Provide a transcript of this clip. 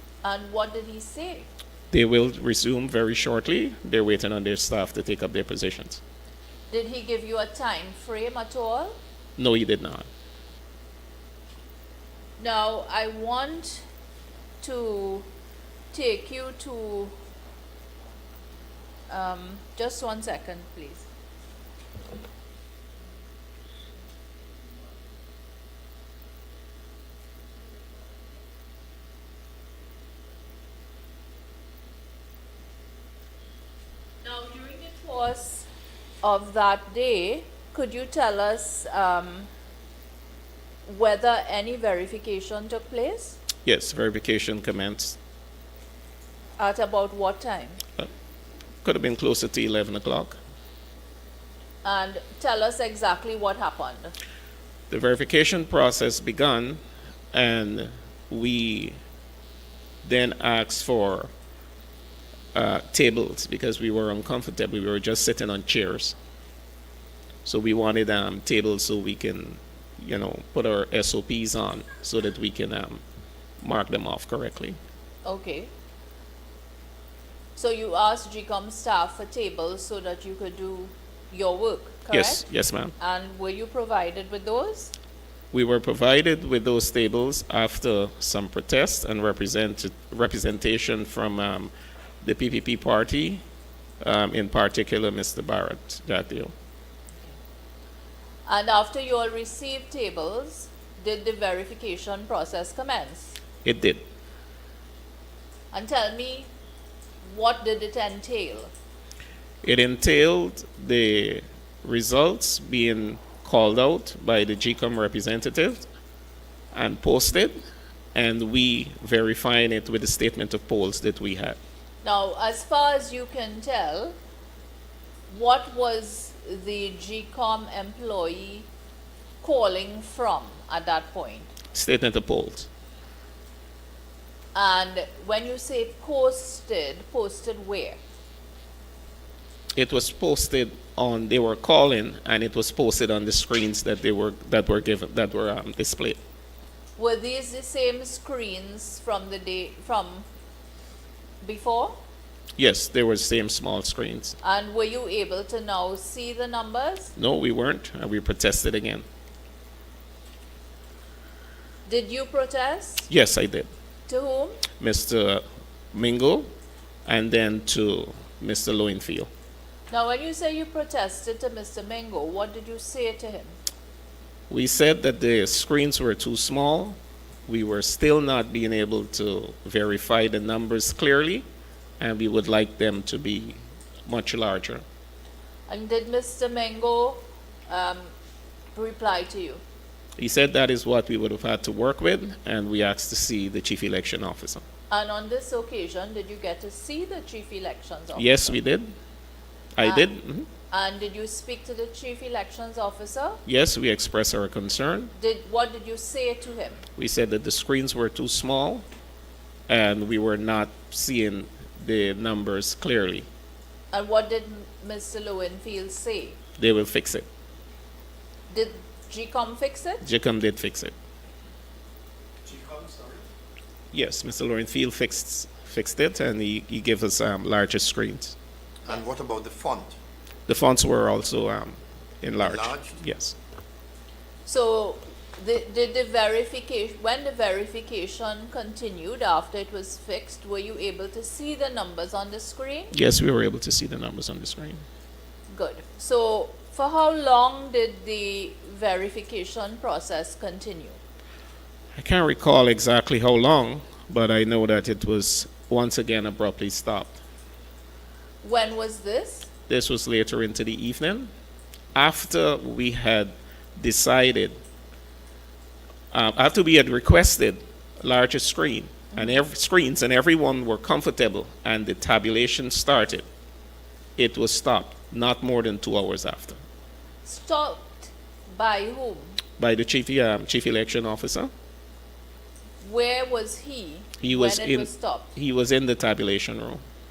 and what did he say? They will resume very shortly. They're waiting on their staff to take up their positions. Did he give you a time frame at all? No, he did not. Now, I want to take you to, um, just one second, please. Now, during the course of that day, could you tell us, um, whether any verification took place? Yes, verification commenced. At about what time? Could have been closer to 11 o'clock. And tell us exactly what happened. The verification process begun, and we then asked for uh, tables because we were uncomfortable. We were just sitting on chairs. So we wanted um, tables so we can, you know, put our SOPs on so that we can um, mark them off correctly. Okay. So you asked GCOM staff for tables so that you could do your work, correct? Yes, yes, ma'am. And were you provided with those? We were provided with those tables after some protest and represent, representation from um, the PPP party, um, in particular Mr. Barrett Jatio. And after you all received tables, did the verification process commence? It did. And tell me, what did it entail? It entailed the results being called out by the GCOM representative and posted, and we verifying it with the statement of polls that we had. Now, as far as you can tell, what was the GCOM employee calling from at that point? Statement of polls. And when you say posted, posted where? it was posted on they were calling and it was posted on the screens that they were that were given that were um, displayed Were these the same screens from the day from before? yes they were the same small screens And were you able to now see the numbers? no we weren't and we protested again Did you protest? yes i did To whom? mr mingle and then to mr lowenfield Now, when you say you protested to Mr. Mingo, what did you say to him? we said that the screens were too small we were still not being able to verify the numbers clearly and we would like them to be much larger And did Mr. Mengo um, reply to you? He said that is what we would have had to work with, and we asked to see the chief election officer. And on this occasion, did you get to see the chief elections officer? Yes, we did. I Ah. did. mhm. And did you speak to the chief elections officer? Yes, we expressed our concern. Did what did you say to him? We said that the screens were too small, and we were not seeing the numbers clearly. And what did M- Mr. Lowenfield say? They will fix it. Did GCOM fix it? Jacob did fix it. GCOM, sorry. Yes, Mr. Lawrence Field fixed fixed it, and he, he gave us um, larger screens. And what about the font? The fonts were also um, enlarged. Enlarged? Yes. So, the, did the verification when the verification continued after it was fixed? Were you able to see the numbers on the screen? Yes, we were able to see the numbers on the screen. Good. So, for how long did the verification process continue? I can't recall exactly how long, but I know that it was once again abruptly stopped. When was this? This was later into the evening after we had decided, uh, after we had requested larger screen and ev- screens, and everyone were comfortable, and the tabulation started. It was stopped not more than two hours after Stopped by whom? by the chief, um, chief election officer. Where was he, He was when it in. was stopped? He was in the tabulation room.